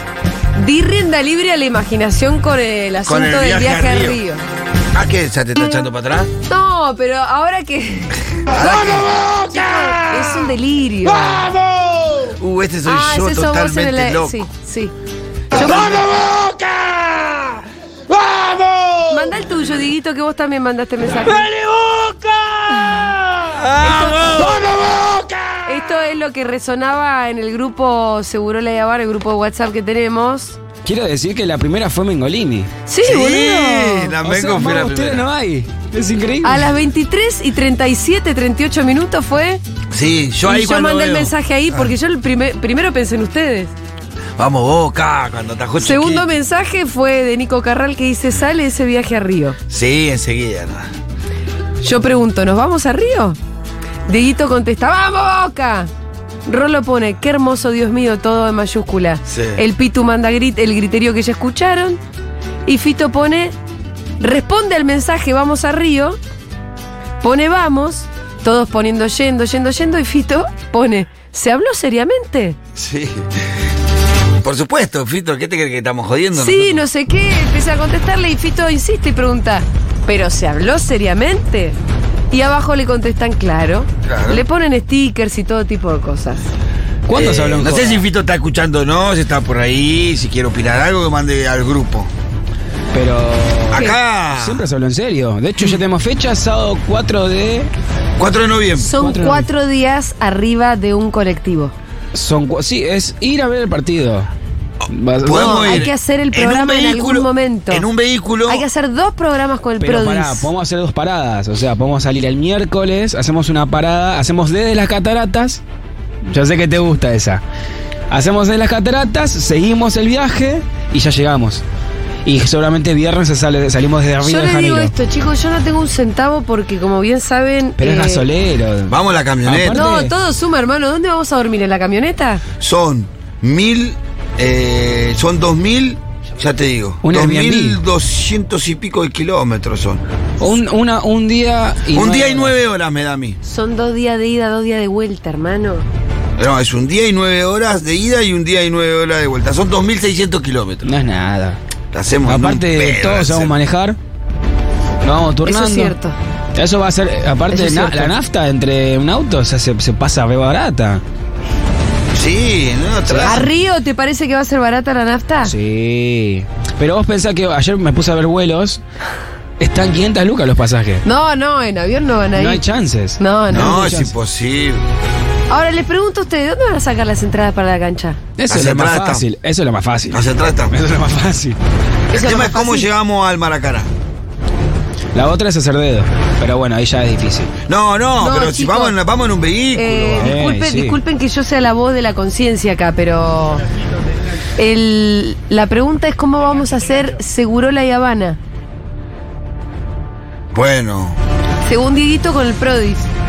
di rienda libre a la imaginación con el asunto Con el del viaje viaje a al Río. río. ¿a Ah, qué? ¿Ya te está echando para atrás? No, pero ahora que es un delirio. Uh, este soy ah, yo es eso vos en totalmente el... loco. Sí, sí. Yo- Manda el tuyo, Diguito, que vos también mandaste mensaje. Esto es lo que resonaba en el grupo Seguro La Yabar, el grupo de WhatsApp que tenemos. Quiero decir que la primera fue Mengolini. Sí, Sí, boludo. la O Mengo sea, fue la más ustedes primera. no hay. Es increíble. A las 23 y 37, 38 minutos fue. Sí, yo y ahí yo cuando mandé el veo, Ah. mensaje ahí porque yo el primer- primero pensé en ustedes. Vamos Boca, cuando atajó Segundo chiquito. mensaje fue de Nico Carral que dice: sale ese viaje a Río. Sí, enseguida. ¿no? Yo pregunto, ¿nos vamos a Río? Dieguito contesta, ¡vamos, Boca! Rolo pone, qué hermoso Dios mío, todo en mayúscula. Sí. El Pitu manda grit, el griterío que ya escucharon. Y Fito pone, responde al mensaje, vamos a Río. Pone, vamos. Todos poniendo, yendo, yendo, yendo. Y Fito pone, ¿se habló seriamente? Sí. Por supuesto, Fito, ¿qué te crees que estamos jodiendo? sí, nosotros? no sé qué. Empieza a contestarle y Fito insiste y pregunta, ¿pero se habló seriamente? Y abajo le contestan claro. Claro. Le ponen stickers y todo tipo de cosas. ¿Cuándo Eh, se habló en No sé joda? si Fito está escuchando o no, si está por ahí, si quiere opinar algo, que mande al grupo. Pero. Acá, Siempre se habló en serio. De hecho, ya tenemos fecha, sábado 4 de. 4 de noviembre. Son Cuatro cuatro, días arriba de un colectivo. Son cua- Sí, es ir a ver el partido. Va- Podemos hay que hacer el programa en algún momento. En un vehículo. Hay que hacer dos programas con el Pero Prodis. pará, podemos hacer dos paradas. O sea, podemos salir el miércoles, hacemos una parada, hacemos desde las cataratas. Yo sé que te gusta esa. Hacemos desde las cataratas, seguimos el viaje y ya llegamos. Y seguramente viernes se sale- salimos desde Río yo de les digo Janeiro. esto, chicos, yo no tengo un centavo porque, como bien saben... Pero eh, es gasolero. Vamos a la camioneta. No, Aparte- todo suma, hermano. ¿Dónde vamos a dormir? ¿En la camioneta? Son mil. eh, son dos mil. Ya te digo. Un dos Airbnb. mil doscientos y pico de kilómetros son. Un, una- un día y un nueve día y horas. nueve horas me da a mí. Son dos días de ida, dos días de vuelta, hermano. No, es un día y nueve horas de ida y un día y nueve horas de vuelta. Son 2.600 kilómetros. No es nada. La hacemos en un Aparte, pedo, la todos sabemos hacemos. manejar. Nos vamos turnando. Eso es cierto. Eso va a ser, Eso aparte, es na- cierto. la nafta entre un auto o sea, se, se pasa re barata. Sí, no, ¿A traes- Río te parece que va a ser barata la nafta? Sí. Pero vos pensás que ayer me puse a ver vuelos. Están 500 lucas los pasajes. No, no, en avión no van a ir. No hay chances. no, no. No, es Muchas. imposible. Ahora les pregunto a ustedes, ¿dónde van a sacar las entradas para la cancha? Eso es Hacia lo más atrás está. fácil. Eso es lo más fácil. No se trata. Eso es lo más fácil. El Eso es lo tema más es cómo fácil. llegamos al Maracaná. La otra es hacer dedo. Pero bueno, ahí ya es difícil. No, no, No, pero si chicos. vamos en, vamos en un vehículo. Eh, Eh, disculpen, sí. disculpen que yo sea la voz de la conciencia acá, pero el- la pregunta es cómo vamos a hacer Segurola y Habana, Bueno, según Dieguito con el Prodis.